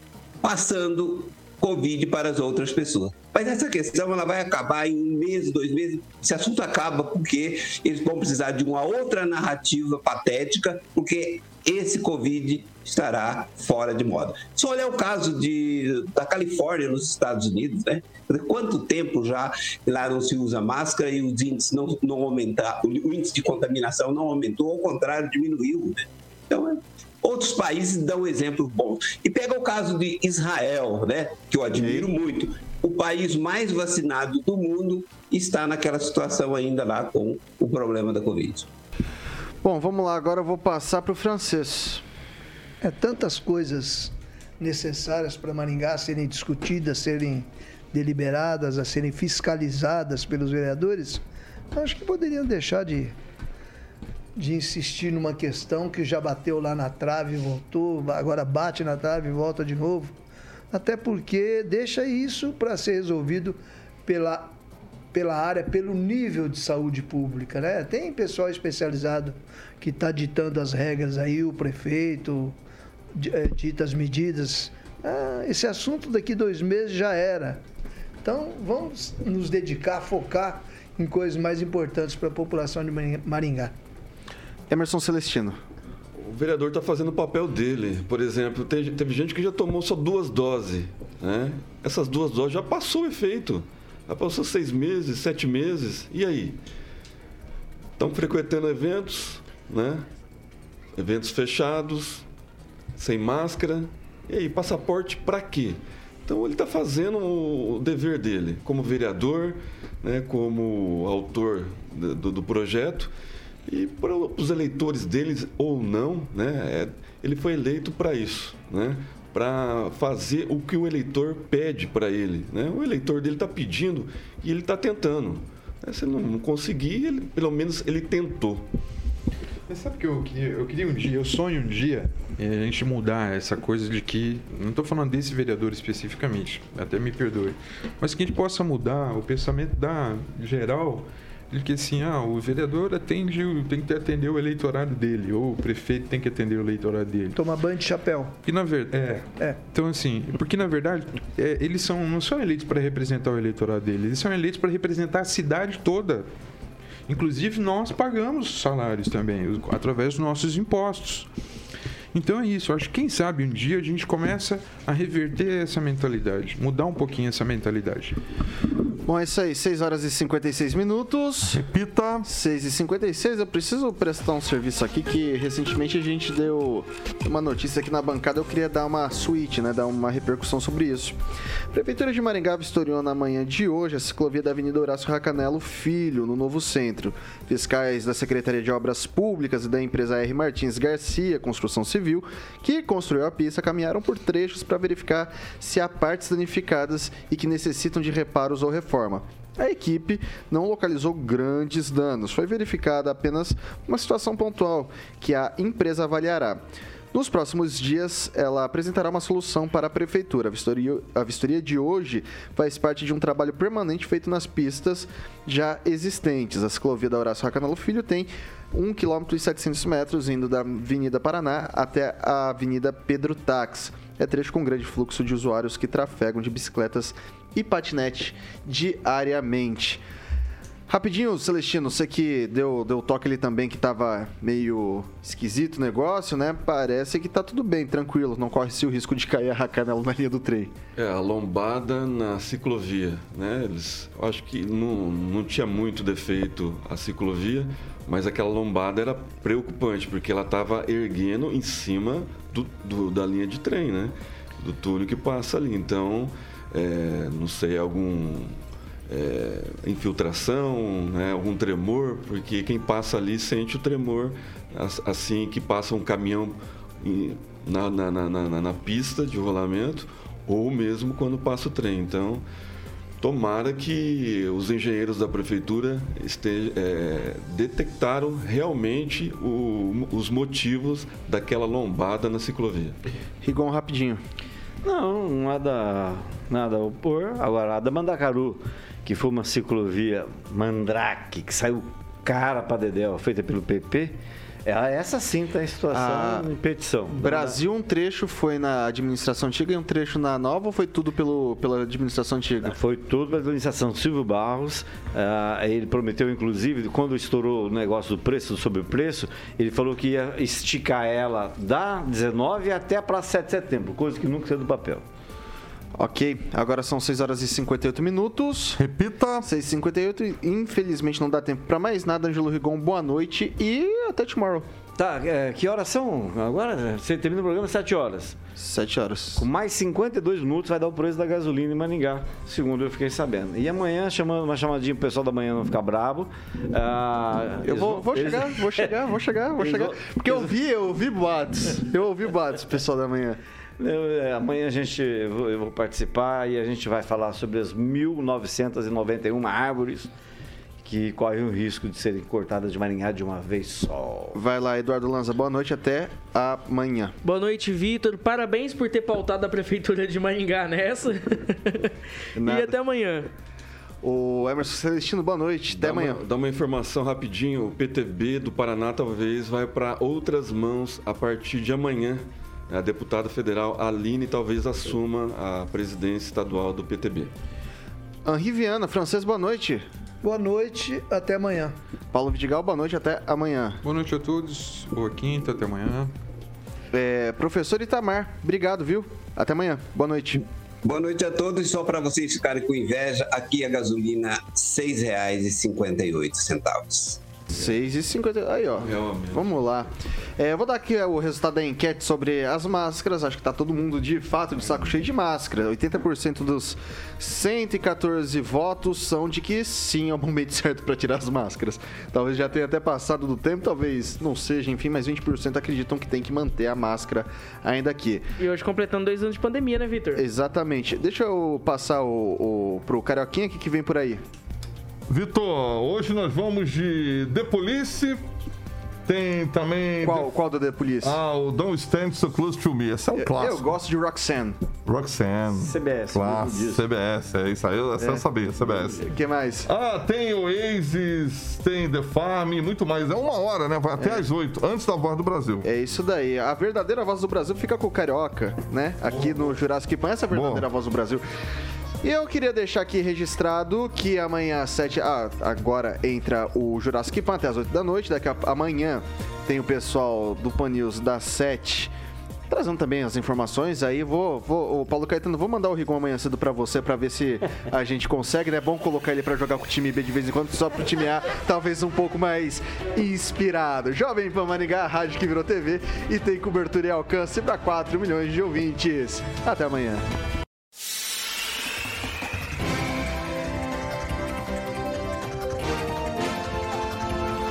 passando Covid para as outras pessoas. Mas essa questão ela vai acabar em um mês, dois meses. Esse assunto acaba porque eles vão precisar de uma outra narrativa patética, porque esse Covid estará fora de moda. Só olhar o caso de, da Califórnia, nos Estados Unidos, né? Quanto tempo já lá não se usa máscara e os índices não, não aumentaram, o índice de contaminação não aumentou, ao contrário, diminuiu. Né? Então, é Outros países dão exemplos bons. E pega o caso de Israel, né, que eu admiro muito. O país mais vacinado do mundo está naquela situação ainda lá com o problema da Covid. Bom, vamos lá, agora eu vou passar para o francês. É tantas coisas necessárias para Maringá serem discutidas, serem deliberadas, a serem fiscalizadas pelos vereadores, acho que poderiam deixar de de insistir numa questão que já bateu lá na trave voltou, agora bate na trave e volta de novo. Até porque deixa isso para ser resolvido pela, pela área, pelo nível de saúde pública. Né? Tem pessoal especializado que está ditando as regras aí, o prefeito eh, dita as medidas. Ah, esse assunto daqui dois meses já era. Então vamos nos dedicar, focar em coisas mais importantes para a população de Maringá. Emerson Celestino. O vereador está fazendo o papel dele. Por exemplo, teve, teve gente que já tomou só duas doses. Né? Essas duas doses já passou o efeito. Já passou seis meses, sete meses. E aí? estão frequentando eventos, né? Eventos fechados, sem máscara. E aí, passaporte para quê? Então ele está fazendo o dever dele como vereador, né, como autor do, do projeto e para os eleitores deles ou não, né, é, ele foi eleito para isso, né, para fazer o que o eleitor pede para ele. Né? O eleitor dele está pedindo e ele está tentando. Se ele não conseguir, ele, pelo menos ele tentou. Mas sabe que eu queria, eu queria um dia, eu sonho um dia é, a gente mudar essa coisa de que, não estou falando desse vereador especificamente, até me perdoe, mas que a gente possa mudar o pensamento da geral de que assim, ah, o vereador atende, tem que atender o eleitorado dele, ou o prefeito tem que atender o eleitorado dele. Tomar banho de chapéu. E na verdade, é, é. Então assim, porque na verdade é, eles são não são eleitos para representar o eleitorado dele, eles são eleitos para representar a cidade toda. Inclusive, nós pagamos salários também, através dos nossos impostos. Então é isso, eu acho que quem sabe um dia a gente começa a reverter essa mentalidade, mudar um pouquinho essa mentalidade. Bom, é isso aí, 6 horas e 56 minutos. Repita. 6 e 56 eu preciso prestar um serviço aqui que recentemente a gente deu uma notícia aqui na bancada, eu queria dar uma suíte, né, dar uma repercussão sobre isso. Prefeitura de Maringá vistoriou na manhã de hoje a ciclovia da Avenida Horácio Racanelo Filho, no Novo Centro. Fiscais da Secretaria de Obras Públicas e da empresa R. Martins Garcia Construção Civil, que construiu a pista, caminharam por trechos para verificar se há partes danificadas e que necessitam de reparos ou reformas forma. A equipe não localizou grandes danos, foi verificada apenas uma situação pontual que a empresa avaliará. Nos próximos dias, ela apresentará uma solução para a prefeitura. A vistoria, a vistoria de hoje faz parte de um trabalho permanente feito nas pistas já existentes. A ciclovia da Horácio Racanalo Filho tem 1 km e 700 metros indo da Avenida Paraná até a Avenida Pedro Tax. É trecho com grande fluxo de usuários que trafegam de bicicletas e patinete diariamente. Rapidinho, Celestino, você que deu, deu toque ali também que tava meio esquisito o negócio, né? Parece que tá tudo bem, tranquilo, não corre-se o risco de cair a canela na linha do trem. É, a lombada na ciclovia, né? Eles, acho que não, não tinha muito defeito a ciclovia, mas aquela lombada era preocupante, porque ela tava erguendo em cima do, do da linha de trem, né? Do túnel que passa ali. Então, é, não sei, algum é, infiltração, né, algum tremor, porque quem passa ali sente o tremor assim que passa um caminhão na, na, na, na, na pista de rolamento ou mesmo quando passa o trem. Então, tomara que os engenheiros da prefeitura esteja, é, detectaram realmente o, os motivos daquela lombada na ciclovia. Rigon, rapidinho. Não, nada, nada a opor. Agora, a da Mandacaru, que foi uma ciclovia Mandrake, que saiu cara para Dedéu, feita pelo PP, é, essa sim está em situação a em petição. Brasil, um trecho foi na administração antiga e um trecho na nova ou foi tudo pelo, pela administração antiga? Foi tudo pela administração Silvio Barros. Uh, ele prometeu, inclusive, quando estourou o negócio do preço, sobre o preço, ele falou que ia esticar ela da 19 até para 7 de setembro, coisa que nunca saiu do papel. Ok, agora são 6 horas e 58 minutos. Repita. 6 e 58 Infelizmente não dá tempo para mais nada. Angelo Rigon, boa noite e até tomorrow. Tá, é, que horas são? Agora você termina o programa às 7 horas. 7 horas. Com mais 52 minutos vai dar o preço da gasolina em Maningá, segundo eu fiquei sabendo. E amanhã, chamando uma chamadinha pro pessoal da manhã não ficar bravo. Ah, eu vou, vou, chegar, vou chegar, vou chegar, vou chegar. Porque eu vi, eu ouvi boatos. Eu ouvi boatos, pessoal da manhã. É, amanhã a gente, eu vou participar e a gente vai falar sobre as 1.991 árvores que correm o risco de serem cortadas de Maringá de uma vez só. Vai lá, Eduardo Lanza. Boa noite, até amanhã. Boa noite, Vitor. Parabéns por ter pautado a Prefeitura de Maringá nessa. e até amanhã. O Emerson Celestino, boa noite. Até dá amanhã. Uma, dá uma informação rapidinho. O PTB do Paraná talvez vai para outras mãos a partir de amanhã a deputada federal Aline talvez assuma a presidência estadual do PTB. Henri Viana, francês, boa noite. Boa noite, até amanhã. Paulo Vidigal, boa noite, até amanhã. Boa noite a todos, boa quinta, até amanhã. É, professor Itamar, obrigado, viu? Até amanhã, boa noite. Boa noite a todos. Só para vocês ficarem com inveja, aqui a gasolina R$ 6,58. 6 e 50. Aí, ó. Vamos lá. É, eu vou dar aqui o resultado da enquete sobre as máscaras. Acho que tá todo mundo de fato de saco cheio de máscara. 80% dos 114 votos são de que sim é o momento certo para tirar as máscaras. Talvez já tenha até passado do tempo, talvez não seja, enfim, mas 20% acreditam que tem que manter a máscara ainda aqui. E hoje completando dois anos de pandemia, né, Vitor? Exatamente. Deixa eu passar o, o, pro Carioquinha aqui que vem por aí. Vitor, hoje nós vamos de The Police. Tem também. Qual, qual da The Police? Ah, o Don't Stand So Close to Me. Esse é um Eu- clássico. Eu gosto de Roxanne. Roxanne. CBS, disso. CBS, é isso aí. Essa eu É. sabia, CBS. O que mais? Ah, tem Oasis, tem The Farm, muito mais. É uma hora, né? Vai até às oito, antes da voz do Brasil. É isso daí. A verdadeira voz do Brasil fica com o Carioca, né? Aqui no Jurassic Pan, essa é a verdadeira voz do Brasil. E eu queria deixar aqui registrado que amanhã às 7. Ah, agora entra o Jurassic Pan até às 8 da noite. Daqui a amanhã tem o pessoal do Pan News das 7. Trazendo também as informações, aí vou, vou, o Paulo Caetano, vou mandar o Rigon amanhã cedo pra você pra ver se a gente consegue, né? É bom colocar ele pra jogar com o time B de vez em quando, só pro time A, talvez um pouco mais inspirado. Jovem Pan Maringá, a rádio que virou TV e tem cobertura e alcance pra 4 milhões de ouvintes. Até amanhã.